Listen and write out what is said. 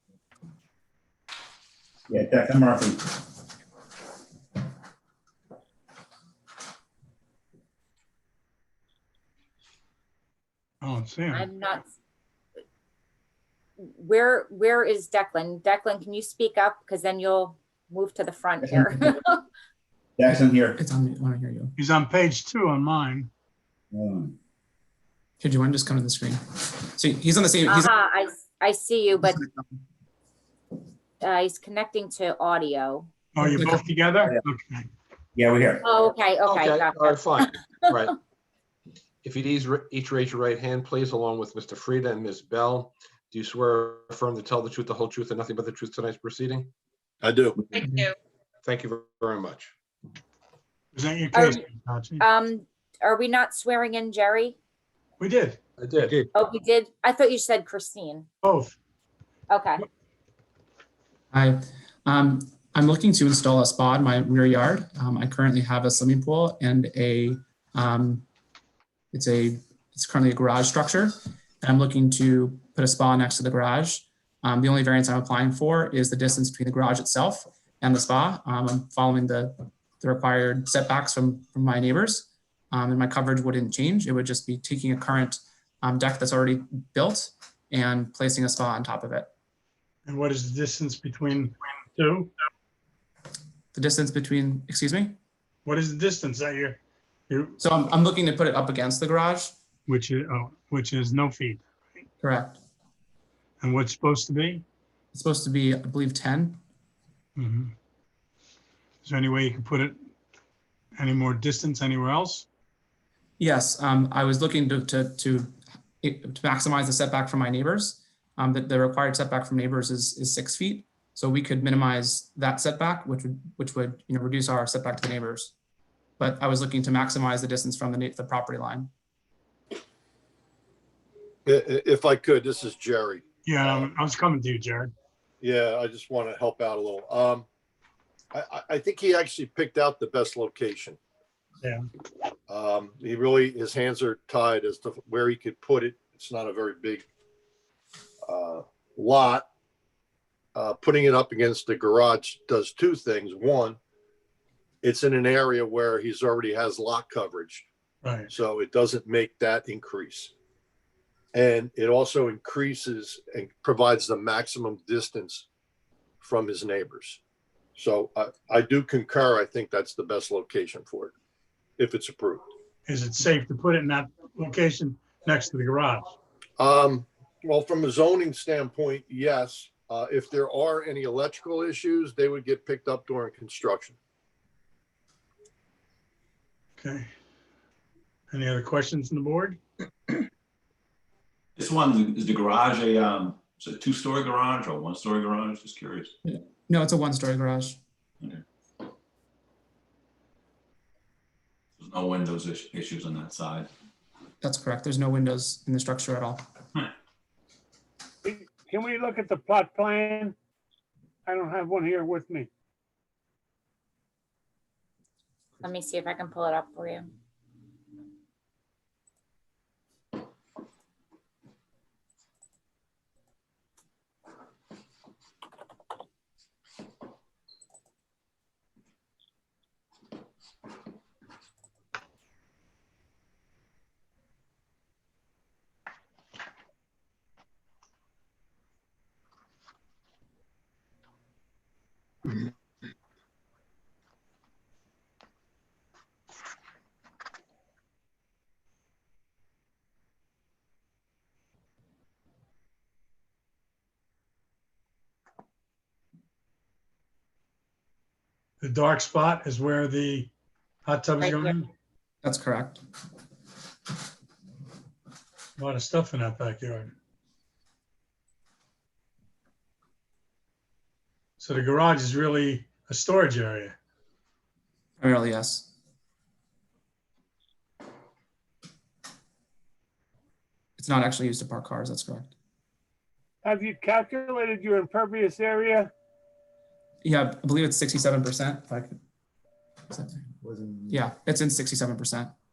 Yeah, Declan Murphy. I don't see Oh, him. I'm not. Where, where is Declan? Declan, can you speak up? Because then you'll move to the front here. Declan here. It's on me. I want to hear you. He's on page two on mine. Um, Here, do you want to just come to the screen? So he's on the same. He's, Aha, Uh, I, I see you, Uh-huh, but uh, he's connecting to audio. Are Oh, you both together? Okay. Yeah, we're here. Oh, okay, okay, All right, gotcha. fine, right. If you'd ease- each raise your right hand, please, along with Mr. Frieda and Ms. Bell, do you swear or affirm to tell the truth, the whole truth, and nothing but the truth tonight's proceeding? I do. I do. Thank you very much. Is that your Are- case? Nachi? Um, are we not swearing in Jerry? We did, I did. Oh, we did? I thought you said Christine. both. Okay, I, um, I'm looking to install a spa in my rear yard. Um, I currently have a swimming pool and a, um, it's a, it's currently a garage structure. And I'm looking to put a spa next to the garage. Um, the only variance I'm applying for is the distance between the garage itself and the spa. Um, I'm following the, the required setbacks from, from my neighbors. Um, and my coverage wouldn't change. It would just be taking a current, um, deck that's already built and placing a spa on top of it. And what is the distance between two? The distance between, excuse me? What is the distance that you're, you, So I'm, I'm looking to put it up against the garage, which is, oh, which is no feet? correct? And what's supposed to be? It's supposed to be, I believe, ten. Mhm. Is there any way you can put it any more distance anywhere else? Yes, um, I was looking to, to, to it- to maximize the setback from my neighbors. Um, the, the required setback from neighbors is, is six feet. So we could minimize that setback, which would, which would, you know, reduce our setback to the neighbors. But I was looking to maximize the distance from the, na- the property line. I- i- If I could, this is Jerry. Yeah, I'm- I was coming to you, Jared. Yeah, I just want to help out a little. Um, I, I, I think he actually picked out the best location. Yeah. Um, he really, his hands are tied as to where he could put it. It's not a very big uh, lot. Uh, putting it up against the garage does two things. One, it's in an area where he's already has lot coverage. Right, So it doesn't make that increase. And it also increases and provides the maximum distance from his neighbors. So I, I do concur. I think that's the best location for it, if it's approved. is it safe to put it in that location next to the garage? Um, well, from a zoning standpoint, yes. Uh, if there are any electrical issues, they would get picked up during construction. Okay. Any other questions from the board? This one, is the garage a, um, is it a two-story garage or one-story garage? Just curious. No, it's a one-story garage. There's no windows is- issues on that side. That's correct. There's no windows in the structure at all. Can we look at the plot plan? I don't have one here with me. let me see if I can pull it up for you. The dark spot is where the hot tub is Right going. here. in? That's correct. A Lot of stuff in that backyard. So the garage is really a storage area. Primarily, yes. It's not actually used to park cars. That's correct. Have you calculated your impervious area? Yeah, I believe it's sixty-seven percent. If I could. Yeah, it's in sixty-seven percent.